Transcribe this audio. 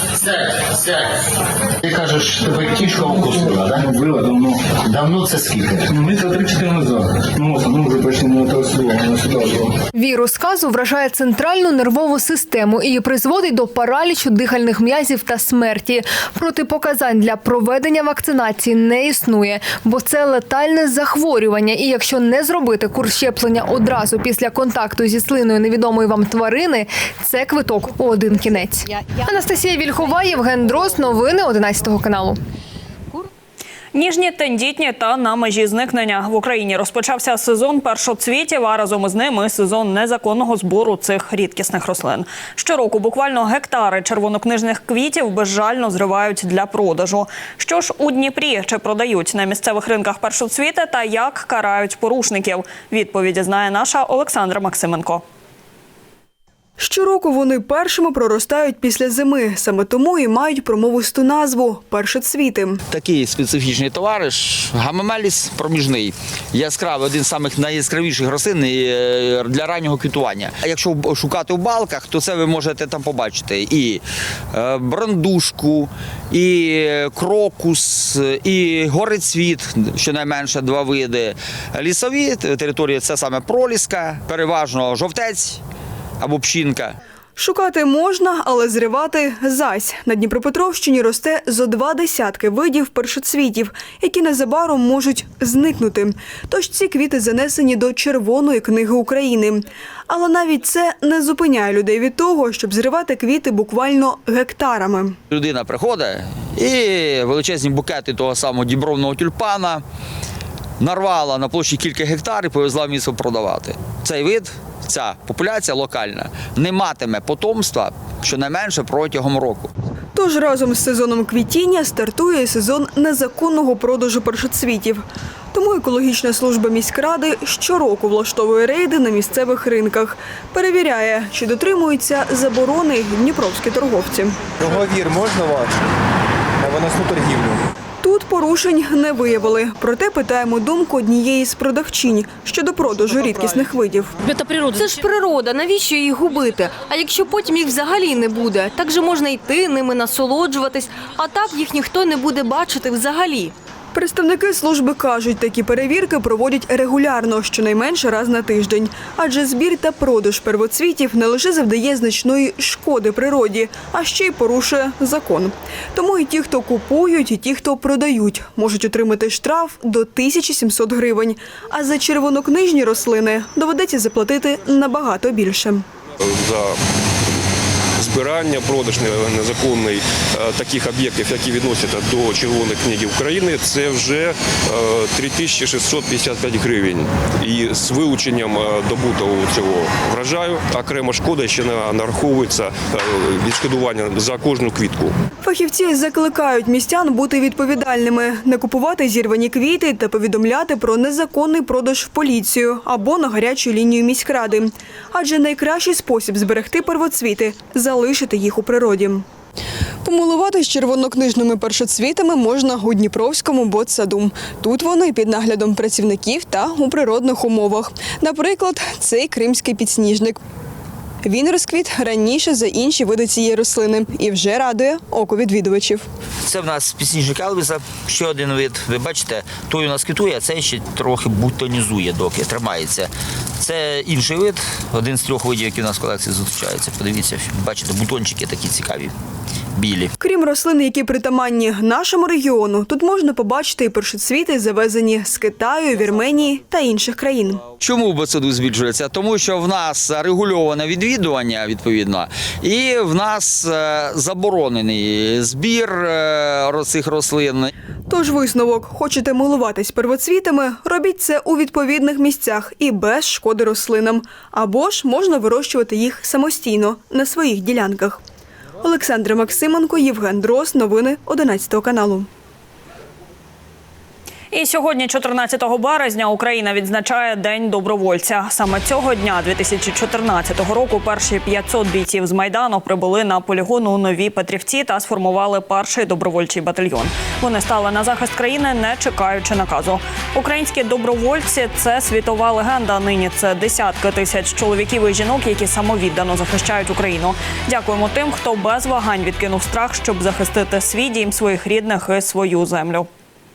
сядь, сядь. Ти кажеш, тебе кішка укусила, да? Було давно. Давно це скільки? Ну, місяця 3-4 назад. Ну, ну, вже почти не того село, вона сюди. Вірус сказу вражає центральну нервову систему і призводить до паралічу дихальних м'язів та смерті. Протипоказань для проведення вакцинації не існує, бо це летальне захворювання. І якщо не зробити курс щеплення одразу після контакту зі слиною невідомої вам тварини, тварини це квиток у один кінець. Анастасія Вільхова, Євген Дрос. Новини 11 каналу. Ніжні, тендітні та на межі зникнення в Україні розпочався сезон першоцвітів, а разом із ними сезон незаконного збору цих рідкісних рослин. Щороку буквально гектари червонокнижних квітів безжально зривають для продажу. Що ж у Дніпрі чи продають на місцевих ринках першоцвіти та як карають порушників? Відповіді знає наша Олександра Максименко. Щороку вони першими проростають після зими. Саме тому і мають промовисту назву першоцвіти. Такий специфічний товариш гамамеліс проміжний, яскравий, один з самих найяскравіших рослин е, для раннього квітування. А якщо шукати в балках, то це ви можете там побачити і е, брандушку, і крокус, і горецвіт, щонайменше два види. Лісові території це саме проліска, переважно жовтець або пщінка. Шукати можна, але зривати зась. На Дніпропетровщині росте зо два десятки видів першоцвітів, які незабаром можуть зникнути. Тож ці квіти занесені до Червоної книги України. Але навіть це не зупиняє людей від того, щоб зривати квіти буквально гектарами. Людина приходить і величезні букети того самого дібровного тюльпана нарвала на площі кілька гектарів, повезла в місто продавати. Цей вид, ця популяція локальна, не матиме потомства щонайменше протягом року. Тож разом з сезоном квітіння стартує і сезон незаконного продажу першоцвітів. Тому екологічна служба міськради щороку влаштовує рейди на місцевих ринках, перевіряє, чи дотримуються заборони дніпровські торговці. Договір можна ваш на виносну торгівлю? Тут порушень не виявили. Проте питаємо думку однієї з продавчинь щодо продажу рідкісних видів. Це ж природа, навіщо її губити? А якщо потім їх взагалі не буде, так же можна йти ними насолоджуватись, а так їх ніхто не буде бачити взагалі. Представники служби кажуть, такі перевірки проводять регулярно, щонайменше раз на тиждень. Адже збір та продаж первоцвітів не лише завдає значної шкоди природі, а ще й порушує закон. Тому і ті, хто купують, і ті, хто продають, можуть отримати штраф до 1700 гривень. А за червонокнижні рослини доведеться заплатити набагато більше. за збирання, продаж незаконний е, таких об'єктів, які відносяться до Червоної книги України, це вже е, 3655 гривень. І з вилученням е, добутого цього врожаю окрема шкода ще на- нараховується е, відшкодування за кожну квітку. Фахівці закликають містян бути відповідальними, не купувати зірвані квіти та повідомляти про незаконний продаж в поліцію або на гарячу лінію міськради. Адже найкращий спосіб зберегти первоцвіти залишити їх у природі. Помилуватись червонокнижними першоцвітами можна у Дніпровському ботсаду. Тут вони під наглядом працівників та у природних умовах. Наприклад, цей кримський підсніжник. Він розквіт раніше за інші види цієї рослини і вже радує око відвідувачів. Це в нас пісніжі Елвіса, ще один вид. Ви бачите, той у нас квітує, а цей ще трохи бутонізує, доки тримається. Це інший вид, один з трьох видів, які у нас в колекції зустрічаються. Подивіться, бачите, бутончики такі цікаві, білі. Крім рослин, які притаманні нашому регіону, тут можна побачити і першоцвіти, завезені з Китаю, Вірменії та інших країн. Чому БЦДУ збільшується? Тому що в нас регульоване відвідування відповідно, і в нас е, заборонений збір е, цих рослин. Тож висновок: хочете милуватись первоцвітами, робіть це у відповідних місцях і без шкоди рослинам. Або ж можна вирощувати їх самостійно на своїх ділянках. Олександра Максименко, Євген Дрос. Новини 11 каналу. І сьогодні, 14 березня, Україна відзначає День добровольця. Саме цього дня, 2014 року, перші 500 бійців з майдану прибули на полігон у Новій Петрівці та сформували перший добровольчий батальйон. Вони стали на захист країни, не чекаючи наказу. Українські добровольці це світова легенда. Нині це десятки тисяч чоловіків і жінок, які самовіддано захищають Україну. Дякуємо тим, хто без вагань відкинув страх, щоб захистити свій дім, своїх рідних і свою землю.